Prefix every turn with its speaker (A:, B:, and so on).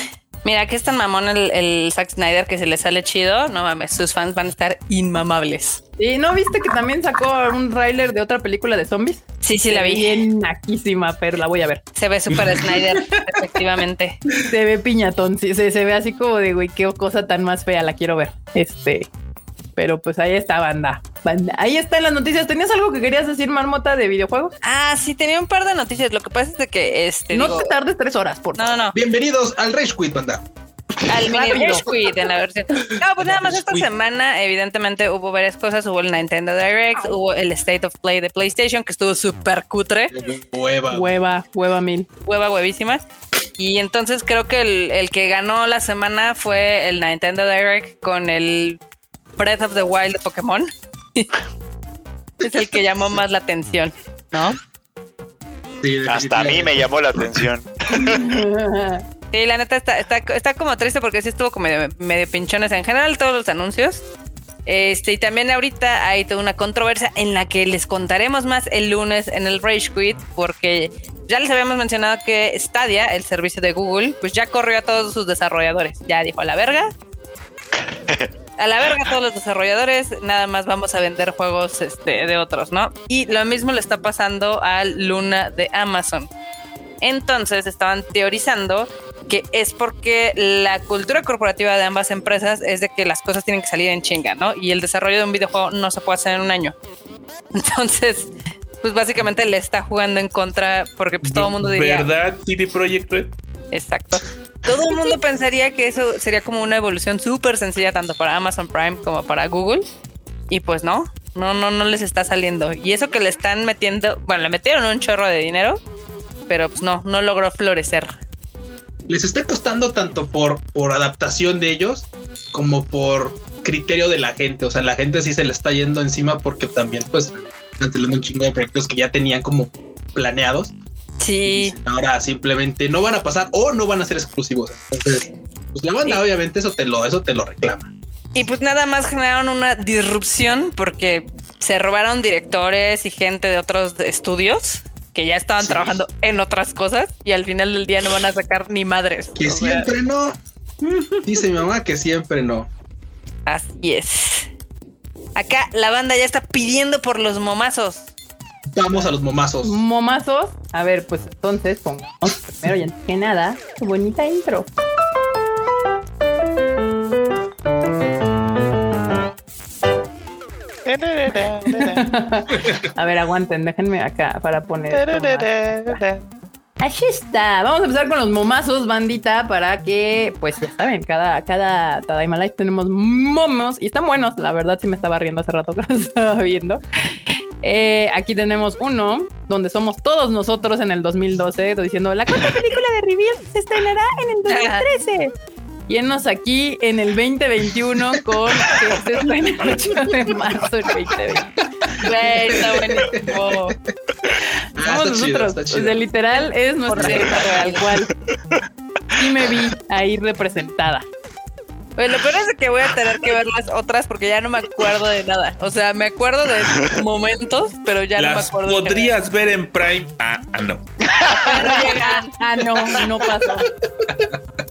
A: Mira, que es tan mamón el, el Zack Snyder que se le sale chido. No mames, sus fans van a estar inmamables.
B: ¿Y no viste que también sacó un trailer de otra película de zombies?
A: Sí, sí, la vi.
B: Bien naquísima, pero la voy a ver.
A: Se ve súper Snyder, efectivamente.
B: Se ve piñatón, sí, se, se ve así como de, güey, qué cosa tan más fea, la quiero ver. Este, pero pues ahí está, banda. banda. Ahí están las noticias. ¿Tenías algo que querías decir, Marmota, de videojuegos?
A: Ah, sí, tenía un par de noticias. Lo que pasa es de que este.
B: no
A: digo-
B: te tardes tres horas, por
A: no, no, no.
C: Bienvenidos al Rage Quit, banda.
A: Al mini
B: Rápido.
A: Rage Quit en la versión. No, pues nada más esta semana, evidentemente, hubo varias cosas. Hubo el Nintendo Direct, hubo el State of Play de PlayStation, que estuvo súper cutre,
C: Hueva.
B: Hueva, hueva mil.
A: hueva huevísima. Y entonces creo que el, el que ganó la semana fue el Nintendo Direct con el Breath of the Wild de Pokémon. es el que llamó más la atención, ¿no?
C: Sí,
D: Hasta a mí me llamó la atención.
A: Sí, la neta está, está, está como triste porque sí estuvo como medio, medio pinchones en general todos los anuncios. Este, y también ahorita hay toda una controversia en la que les contaremos más el lunes en el Rage Quit, porque ya les habíamos mencionado que Stadia, el servicio de Google, pues ya corrió a todos sus desarrolladores. Ya dijo a la verga. A la verga todos los desarrolladores, nada más vamos a vender juegos este, de otros, ¿no? Y lo mismo le está pasando al Luna de Amazon. Entonces estaban teorizando que es porque la cultura corporativa de ambas empresas es de que las cosas tienen que salir en chinga, ¿no? Y el desarrollo de un videojuego no se puede hacer en un año. Entonces, pues básicamente le está jugando en contra porque pues todo el mundo diría,
E: ¿Verdad, CD Projekt Red?
A: exacto. Todo el mundo pensaría que eso sería como una evolución súper sencilla tanto para Amazon Prime como para Google. Y pues no, no, no, no les está saliendo. Y eso que le están metiendo, bueno, le metieron un chorro de dinero, pero pues no, no logró florecer.
C: Les está costando tanto por, por adaptación de ellos como por criterio de la gente. O sea, la gente sí se le está yendo encima porque también, pues, teniendo un chingo de proyectos que ya tenían como planeados.
A: Sí,
C: Ahora simplemente no van a pasar o no van a ser exclusivos. Entonces, pues la banda,
A: Sí.
C: obviamente, eso te lo, eso te lo reclama.
A: Y pues nada más generaron una disrupción porque se robaron directores y gente de otros estudios que ya estaban
C: Sí.
A: trabajando en otras cosas y al final del día no van a sacar ni madres.
C: Que
A: O sea,
C: siempre no. Dice mi mamá que siempre no.
A: así es. Acá la banda ya está pidiendo por los momazos.
C: Vamos a los momazos.
B: Momazos. A ver, pues entonces pongamos primero y antes que nada, qué bonita intro. A ver, aguanten, déjenme acá para poner. Así está. Vamos a empezar con los momazos, bandita, para que, pues ya saben, cada, cada Tadaima Life tenemos momos y están buenos. La verdad, sí me estaba riendo hace rato que los estaba viendo. Eh, aquí tenemos uno donde somos todos nosotros en el 2012 diciendo la cuarta película de Reveal se estrenará en el 2013. Y enos aquí en el 2021 con que se estrena el 8 de marzo del 2020.
A: Güey, está buenísimo.
C: Ah,
B: Somos
C: está chido,
B: nosotros. O
C: chido.
B: sea, literal es nuestra real cual. Sí me vi ahí representada.
A: Pues lo peor es que voy a tener que ver las otras porque ya no me acuerdo de nada. O sea, me acuerdo de momentos, pero ya no me
E: Las
A: acuerdo. de
E: podrías ver en Prime. Ah, ah, no.
B: Ah, no, no pasó.